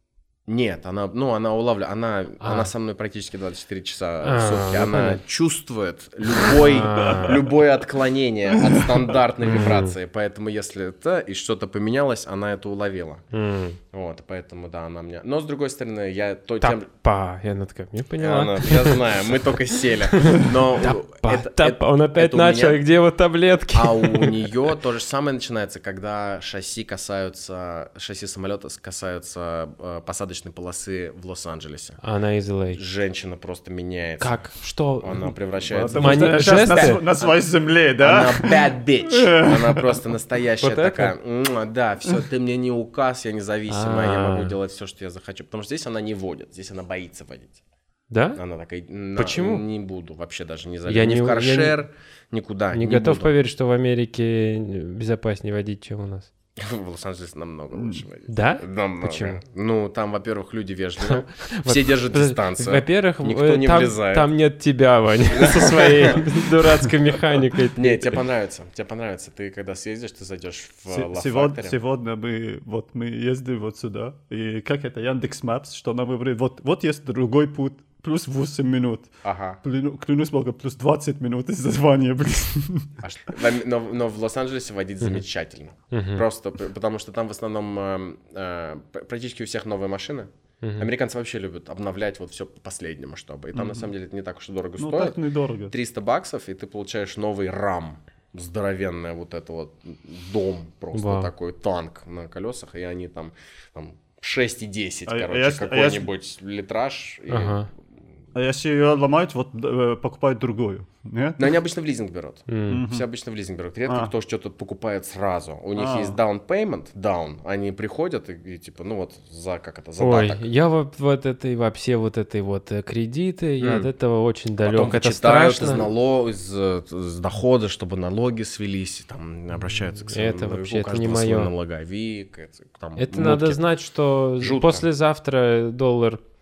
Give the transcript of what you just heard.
Нет, она, ну, она улавливает, она, А. она со мной практически 24 часа А, в сутки, ну, она понятно. чувствует любой, А. любое отклонение от стандартной вибрации, поэтому если это и что-то поменялось, она это уловила. Вот, поэтому да, она меня. Но с другой стороны, я то тем- Тапа. Я она такая, не Она- поняла. я знаю, мы только сели, но Па, это- тапа. это- Он опять это у меня- начал, и где его таблетки? а у нее то же самое начинается, когда шасси касаются, шасси самолета касаются э, посадочной полосы в Лос-Анджелесе. Она из LA. Женщина просто меняется. Как? Что? Она превращается... Потому в- Мани- Потому что щас на, жесты? св- на своей земле, да? Она bad bitch. Она просто настоящая Вот это? такая. «Муа, Да, все, ты мне не указ, я независимая, я могу А. делать все, что я захочу. Потому что здесь она не водит, здесь она боится водить. Да? Она такая, «На, Почему? Не буду вообще даже не залезу. Я Ни не- в я каршер, никуда. Не готов А, буду. поверить, что в Америке безопаснее водить, чем у нас. В Лос-Анджелесе намного лучше водить. Да? Намного. Почему? Ну, там, во-первых, люди вежливые, все держат Подожди, дистанцию. Во-первых, Никто э, не там, влезает. там нет тебя, Ваня, со своей дурацкой механикой. Не, тебе понравится, тебе понравится. Ты когда съездишь, ты зайдешь в э, Се- Love сегодня- Factory. сегодня мы вот мы ездили вот сюда и как это Яндекс Мапс, что нам говорит, вот вот есть другой путь плюс 8 минут. Ага. Плену- Клянусь Богом, плюс 20 минут из звания, блин. А ш- в Ам- Но, но в Лос-Анджелесе водить замечательно. Просто п- потому что там в основном эм, э, п- практически у всех новые машины. Американцы вообще любят обновлять вот все по последнему, чтобы. И там на самом деле это не так уж и дорого Ну стоит. так недорого. 300 баксов, и ты получаешь новый рам. Здоровенный вот это вот дом, просто Вау. такой танк на колесах, и они там, там 6 и 10, А- а короче, если- а какой-нибудь литраж. и- Ага. А если ее ломают, вот э, покупают другую. Нет? Но они обычно в лизинг берут. М. Все обычно в лизинг берут. Редко А. кто что-то покупает сразу. У них А. есть down payment, down. Они приходят и, и типа, ну вот за как это, за Ой, даток. я вот, вот этой вообще вот этой вот э, кредиты, я М. от этого очень далек. Потом это вычитают страшно. из, нало- из, э, из дохода, чтобы налоги свелись, и там обращаются к своему Это налоговику, вообще, у это каждого не свой моё. налоговик, это, там, Это мутки. надо знать, что Жутко. послезавтра доллар